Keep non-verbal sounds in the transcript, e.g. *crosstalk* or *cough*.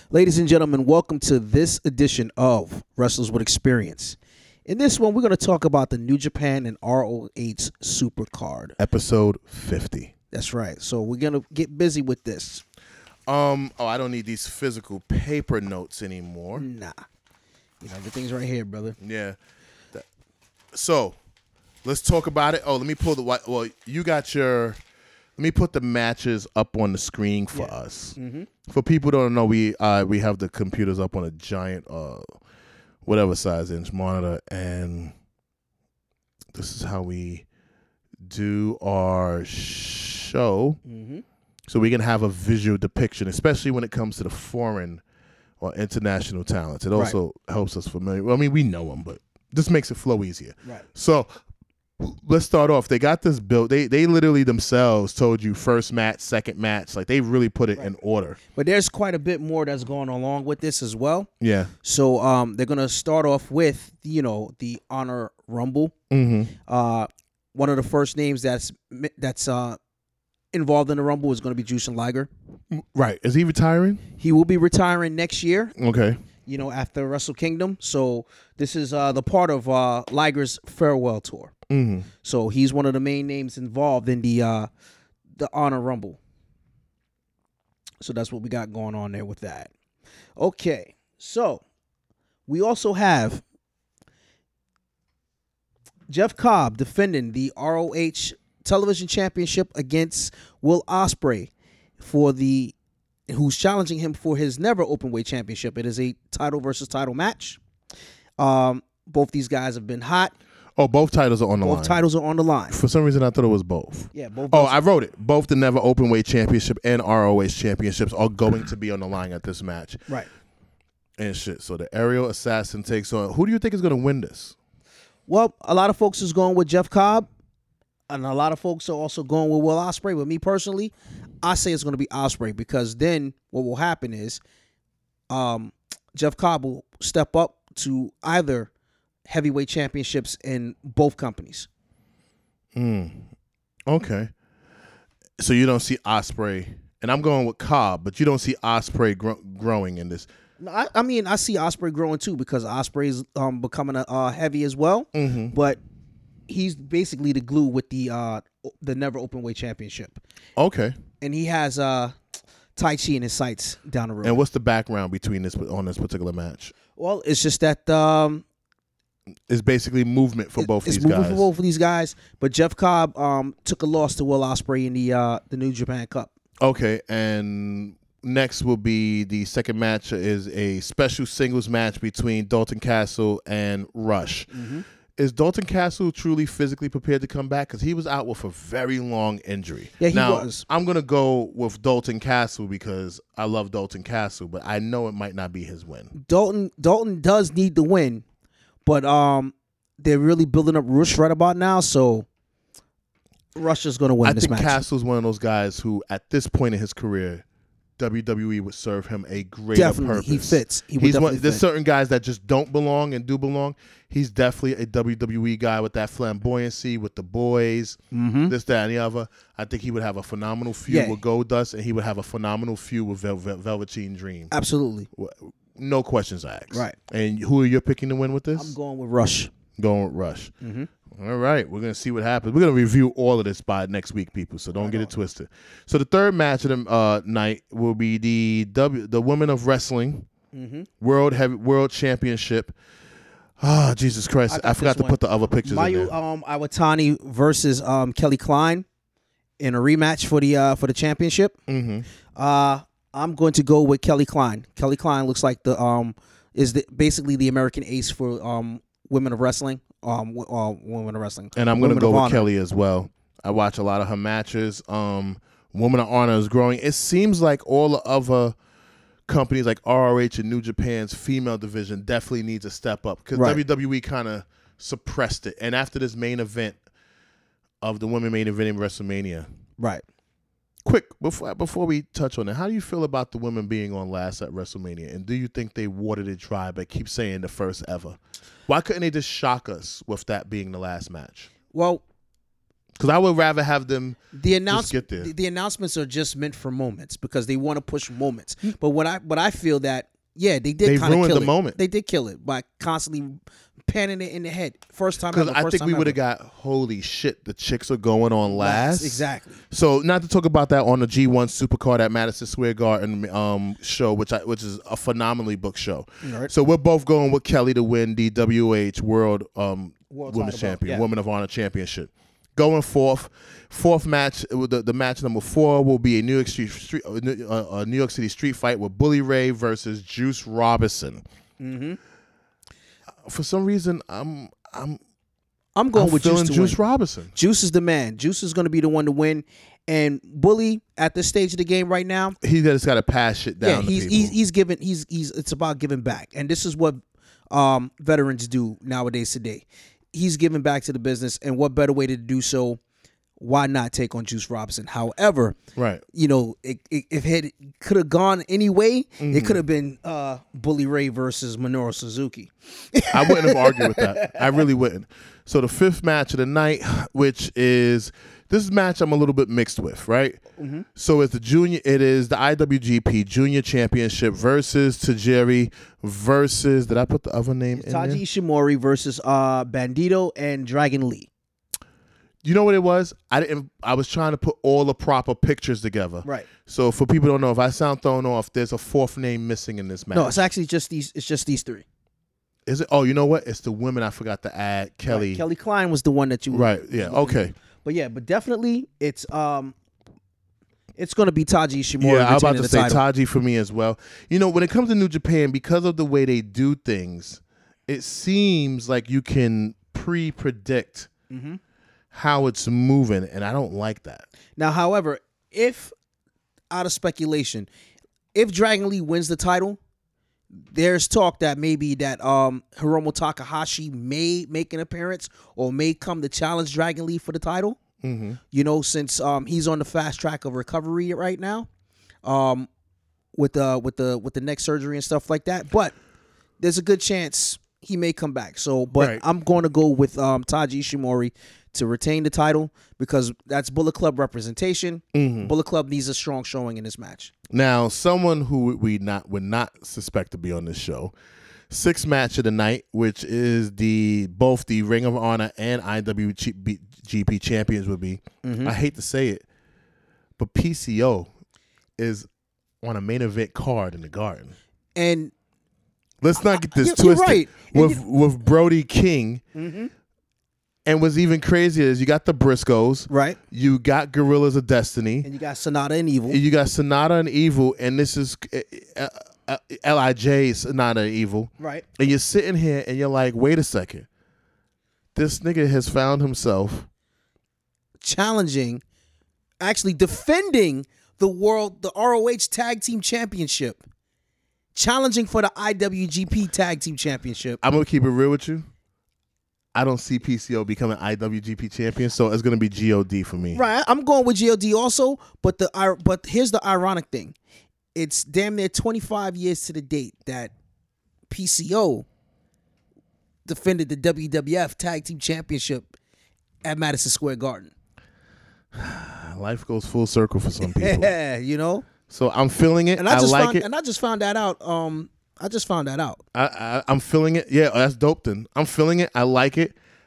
Ladies and gentlemen, welcome to this edition of Wrestlers with Experience. In this one, we're going to talk about the New Japan and ROH Supercard. Episode 50. That's right. So we're going to get busy with this. Um, oh, I don't need these physical paper notes anymore. Nah. You know, everything's right here, brother. Yeah. That- So, let's talk about it. Oh, let me pull the white. Well, you got your. Let me put the matches up on the screen for us. Mm-hmm. For people who don't know, we uh, we have the computers up on a giant, uh, whatever size inch monitor, and this is how we do our show. Mm-hmm. So we can have a visual depiction, especially when it comes to the foreign or international talents. It also helps us familiar. Well, I mean, we know them, but this makes it flow easier. Right. So let's start off. They got this built. They they literally themselves told you first match, second match. Like they really put it in order. But there's quite a bit more that's going along with this as well. Yeah. So um, they're going to start off with, you know, the Honor Rumble. Mm-hmm. Uh, one of the first names that's that's uh, involved in the Rumble is going to be Jushin Liger. Right. Is he retiring? He will be retiring next year, Okay. you know, after Wrestle Kingdom. So this is uh, the part of uh, Liger's farewell tour. Mm-hmm. So he's one of the main names involved in the uh, the Honor Rumble. So that's what we got going on there with that. Okay, so we also have Jeff Cobb defending the ROH Television Championship against Will Osprey for the who's challenging him for his never open weight championship. It is a title versus title match. Um, both these guys have been hot. Oh, both titles are on the Both line. titles are on the line. For some reason, I thought it was both. Yeah, both. Oh, I wrote it. Both the Never Open Weight Championship and ROH Championships are going to be on the line at this match. right. And shit. So the aerial assassin takes on. Who do you think is going to win this? Well, a lot of folks is going with Jeff Cobb, and a lot of folks are also going with Will Osprey. But me personally, I say it's going to be Osprey because then what will happen is, um, Jeff Cobb will step up to either heavyweight championships in both companies. Okay. So you don't see Osprey, and I'm going with Cobb, but you don't see Osprey gro- growing in this. No, I, I mean, I see Osprey growing too because Osprey's um, becoming a uh, heavy as well. But he's basically the glue with the uh, o- the never open weight championship, Okay. and he has uh, Tai Chi in his sights down the road. And what's the background between this on this particular match? Well, it's just that um, It's basically movement for both it's these moving guys. for both of these guys. But Jeff Cobb um, took a loss to Will Osprey in the uh, the New Japan Cup. Okay, and next will be the second match is a special singles match between Dalton Castle and Rush. Mm-hmm. Is Dalton Castle truly physically prepared to come back? Because he was out with a very long injury. Yeah, he now, was. I'm gonna go with Dalton Castle because I love Dalton Castle, but I know it might not be his win. Dalton Dalton does need the win, but um, they're really building up Rush right about now. So Russia's going to win I this think match. Castle's one of those guys who, at this point in his career, WWE would serve him a greater Definitely, purpose. he fits. He would He's definitely one, there's fit. certain guys that just don't belong and do belong. He's definitely a WWE guy with that flamboyancy, with the boys, this, that, and the other. I think he would have a phenomenal feud Mm-hmm. Yeah. with Goldust, and he would have a phenomenal feud with Vel- Vel- Velveteen Dream. Absolutely, No questions asked. Right. And who are you picking to win with this? I'm going with Rush. going with Rush. Mm-hmm. All right, we're gonna see what happens. We're gonna review all of this by next week, people. So don't get it twisted. So the third match of the uh, night will be the W, the Women of Wrestling Mm-hmm. World Heavy World Championship. Ah, Jesus Christ! I, got forgot this to one. put the other pictures in Mayu there. um, Iwatani versus um, Kelly Klein in a rematch for the uh, for the championship. hmm Uh, I'm going to go with Kelly Klein. Kelly Klein looks like the um is the basically the American ace for um women of wrestling. Um, w- uh, women of wrestling. And I'm gonna Women go of with honor. Kelly as well. I watch a lot of her matches. Um, Woman of Honor is growing. It seems like all the other companies like ROH and New Japan's female division definitely needs a step up because Right. WWE kind of E suppressed it. And after this main event of the women main event in WrestleMania, Right. quick before before we touch on it, how do you feel about the women being on last at WrestleMania? And do you think they watered it dry? But keep saying the first ever. Why couldn't they just shock us with that being the last match? Well, Because I would rather have them. The announcement, get there. The, the announcements are just meant for moments because they want to push moments. But what I, but I feel that yeah, they did Hmm. They kind of ruined kill the it. moment. They did kill it by constantly panning it in the head. First time Because ever, I first think time we would have ever. got holy shit. The chicks are going on last. exactly. So not to talk about that on the G1 Supercar at Madison Square Garden um, show, which I, which is a phenomenally booked show. Right. So we're both going with Kelly to win the WH World um, World Women's title belt, Champion, yeah. Women of Honor Championship. Going fourth, fourth match. uh, The, the match number four will be a New York Street, street uh, New- uh, uh, New York City street fight with Bully Ray versus Juice Robinson. Mm-hmm. For some reason, I'm I'm, I'm going I'm with feeling Juice Juice, to win. Robinson. Juice is the man. Juice is going to be the one to win. And Bully at this stage of the game right now, He just got to pass shit down. yeah, to he's people. he's, he's giving he's he's it's about giving back, and this is what um, veterans do nowadays today. He's giving back to the business, and what better way to do so? Why not take on Juice Robinson? However, right. you know, it, it, if it could have gone any way, Mm-hmm. it could have been uh, Bully Ray versus Minoru Suzuki. I wouldn't have argued with that. I really wouldn't. So the fifth match of the night, which is this match, I'm a little bit mixed with, right? Mm-hmm. So it's the junior. It is the IWGP Junior Championship versus Tajiri versus. Did I put the other name in Taji there? Ishimori versus uh, Bandito and Dragon Lee. You know what it was? I didn't. I was trying to put all the proper pictures together. Right. So for people who don't know, if I sound thrown off, there's a fourth name missing in this match. No, it's actually just these. It's just these three. is it? Oh, you know what? It's the women. I forgot to add Kelly. Right, Kelly Klein was the one that you. Right. Yeah. Okay. But yeah, but definitely it's um, it's gonna be Taji Ishimori. Yeah, I was about retaining to the say title. Taji for me as well. You know, when it comes to New Japan, because of the way they do things, it seems like you can pre-predict Mm-hmm. how it's moving, and I don't like that. Now, however, if out of speculation, if Dragon Lee wins the title, there's talk that maybe that um Hiromu Takahashi may make an appearance or may come to challenge Dragon Lee for the title. Mm-hmm. You know, since um he's on the fast track of recovery right now, um with the with the with the neck surgery and stuff like that. But there's a good chance he may come back. So, but Right. I'm going to go with um, Taji Ishimori to retain the title because that's Bullet Club representation. Bullet Club needs a strong showing in this match. Now, someone who we not would not suspect to be on this show, sixth match of the night, which is the both the Ring of Honor and IWGP champions would be. Mm-hmm. I hate to say it, but PCO is on a main event card in the Garden. And Let's not get this *laughs* you're- you're twisted. right. And Mm-hmm. With with Brody King, and what's even crazier is you got the Briscoes, right, you got Gorillas of Destiny, and you got Sonata and Evil. you got Sonata and Evil, and this is uh, uh, Lij Sonata and Evil, Right. and you're sitting here and you're like, wait a second, this nigga has found himself. Challenging, actually defending the world, the ROH Tag Team Championship, challenging for the IWGP Tag Team Championship. I'm gonna keep it real with you. I don't see PCO becoming IWGP champion, so it's gonna be God for me. Right, I'm going with GLD also, but the ir- but here's the ironic thing. It's damn near 25 years to the date that PCO defended the WWF Tag Team Championship at Madison Square Garden. Life goes full circle for some *laughs* people. Yeah, you know? So I'm feeling it. And I, I just like found it. and I just found that out um I just found that out. I, I, I'm feeling it. Yeah, that's dope. Then I'm feeling it. I like it.